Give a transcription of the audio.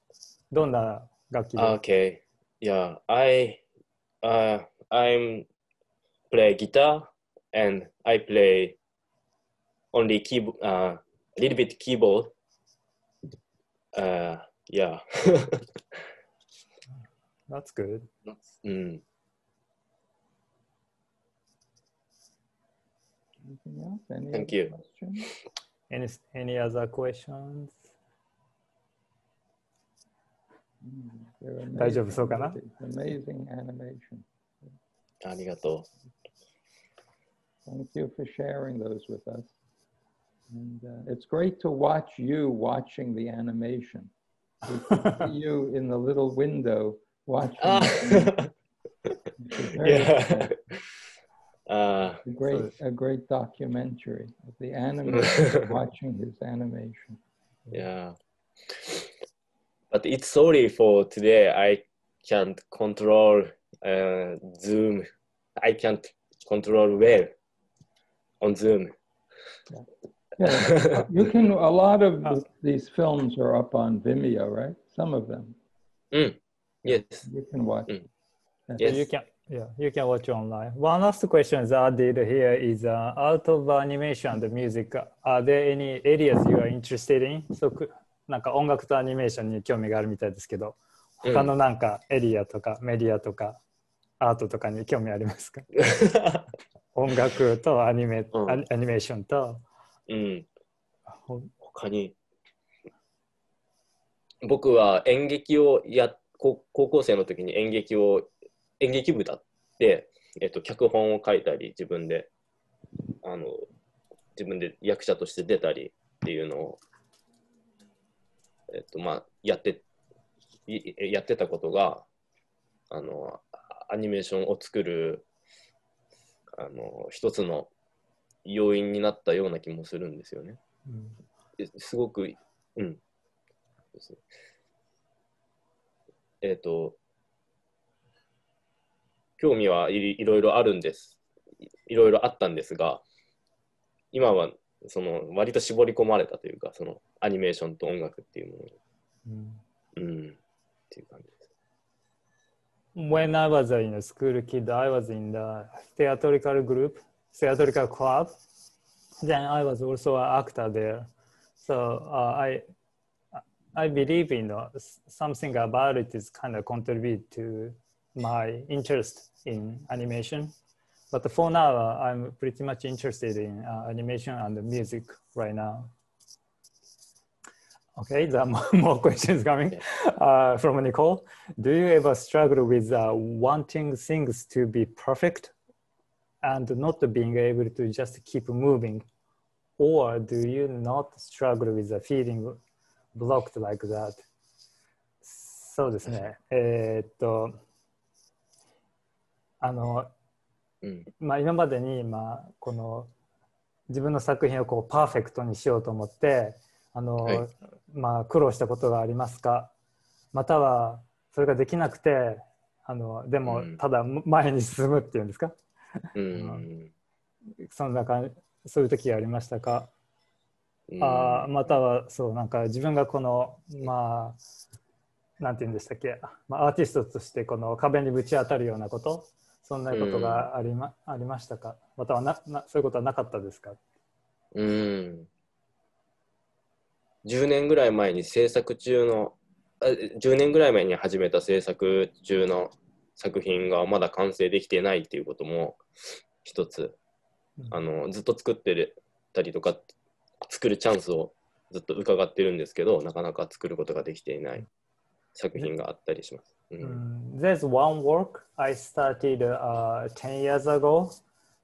どんな楽器で Okay, yeah, I uh I'm play guitar and I play only keyboard, uh, little bit keyboard. Uh, yeah. That's good. Mm. Any Thank you. Any any other questions? Mm, 大丈夫そうかな Amazing animation. Thank you for sharing those with us. And uh, it's great to watch you watching the animation. See you in the little window watching. Ah. the animation. It's very yeah. uh, a great, a great documentary of the animator watching his animation. yeah. But it's sorry for today. I can't control uh, Zoom. I can't control well on Zoom. Yeah, you can. A lot of th- these films are up on Vimeo, right? Some of them yes. you can watch. Mm. Yeah. Yes. You can, yeah, you can watch online. One last question is added here is uh, out of animation and music, are there any areas you are interested in? そくなんか音楽とアニメーションに興味があるみたいですけど、うん他のなんかエリアとかメディアとかアートとかに興味ありますか音楽とアニメ、うんアニメーションと、うん。ほ他に。僕は演劇をや、高高校生の時に演劇を、演劇部だって、えっと、脚本を書いたり、自分で、あの、自分で役者として出たりっていうのを、えっと、まあ、やって、いやってたことが、あの、アニメーションを作る、あの、一つの要因になったような気もするんですよね。うんですごく、うん。えっ、と、興味はいいろいろあるんです。いいろいろあったんですが、今はその割と絞り込まれたというか、そのアニメーションと音楽っていうもうんの、うん、っていう感じです。When I was in a school kid, I was in the theatrical group, theatrical club. Then I was also an actor there. So uh, I, I believe in uh, something about it is kind of contribute to my interest in animation. But for now, uh, I'm pretty much interested in uh, animation and music right now. Okay, there are more- more questions coming uh, from Nicole. Do you ever struggle with uh, wanting things to be perfect and not being able to just keep moving? Or do you not struggle with the feeling blocked like that? そうですね。えーっと、あの、うん、まあ、今までに、まあ、この自分の作品をこうパーフェクトにしようと思ってあの、はいまあ、苦労したことがありますか？またはそれができなくてあのでもうんただ前に進むっていうんですか、うん、そんな感じそういう時がありましたか、うん。あーまたはそうなんか自分がこのまあなんて言うんでしたっけ、まあ、アーティストとしてこの壁にぶち当たるようなこと？そんなことがありま,、ありましたか？またはななそういうことはなかったですか？うん。10年ぐらい前に制作中のあ10年ぐらい前に始めた制作中の作品がまだ完成できてないっていうことも一つうんあのずっと作ってるたりとか作るチャンスをずっと伺ってるんですけどなかなか作ることができていない作品があったりします。うん Mm, there's one work I started uh, 10 years ago,